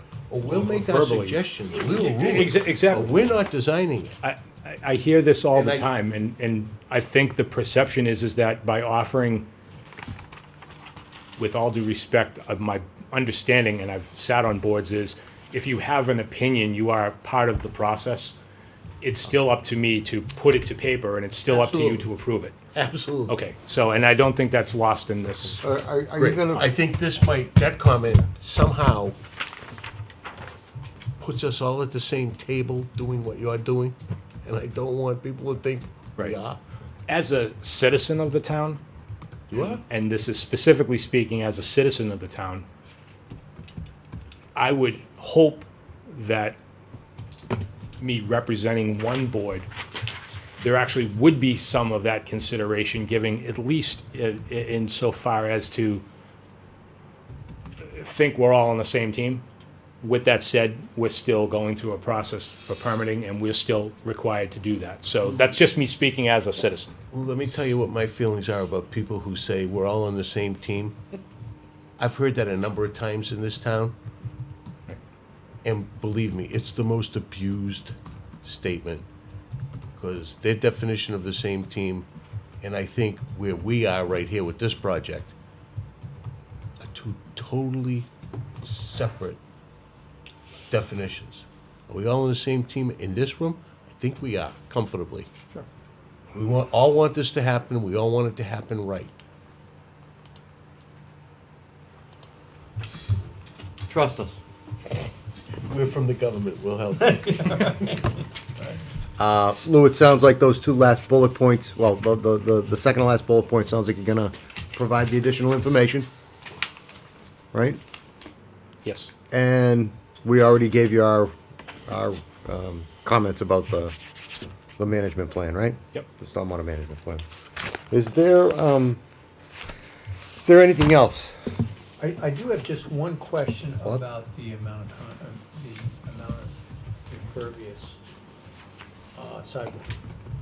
Or we'll make our Verbally. suggestions, we'll rule Ex- it, but Exactly. we're not designing it. I, I- I hear this all the And I- time, and, and I think the perception is, is that by offering, with all due respect of my understanding, and I've sat on boards, is if you have an opinion, you are part of the process. It's still up to me to put it to paper, and it's still up to you to Absolutely. approve it. Absolutely. Okay, so, and I don't think that's lost in this. are, are- are you Great. gonna? I think this might, that comment somehow puts us all at the same table doing what you're doing, and I don't want people to think, Right. yeah, As a citizen of the town, you are. and this is specifically speaking as a citizen of the town, I would hope that me representing one board, there actually would be some of that consideration giving, at least in, in so far as to think we're all on the same team. With that said, we're still going through a process for permitting and we're still required to do that. So that's just me speaking as a citizen. Well, let me tell you what my feelings are about people who say we're all on the same team. I've heard that a number of times in this town. And believe me, it's the most abused statement because their definition of the same team, and I think where we are right here with this project, are two totally separate definitions. Are we all on the same team in this room? I think we are comfortably. We want, all want this to happen, we all want it to happen right. Trust us. We're from the government, we'll help. you. Lou, it sounds like those two last bullet points, well, the, the, the, the second to last bullet point sounds like you're gonna provide the additional information. Right? Yes. And we already gave you our, our, um, comments about the, the management plan, right? Yep. The stormwater management plan. Is there, um, is there anything else? I, I do have just one question What? about the amount, of- uh, the amount of impervious uh, sidewalk.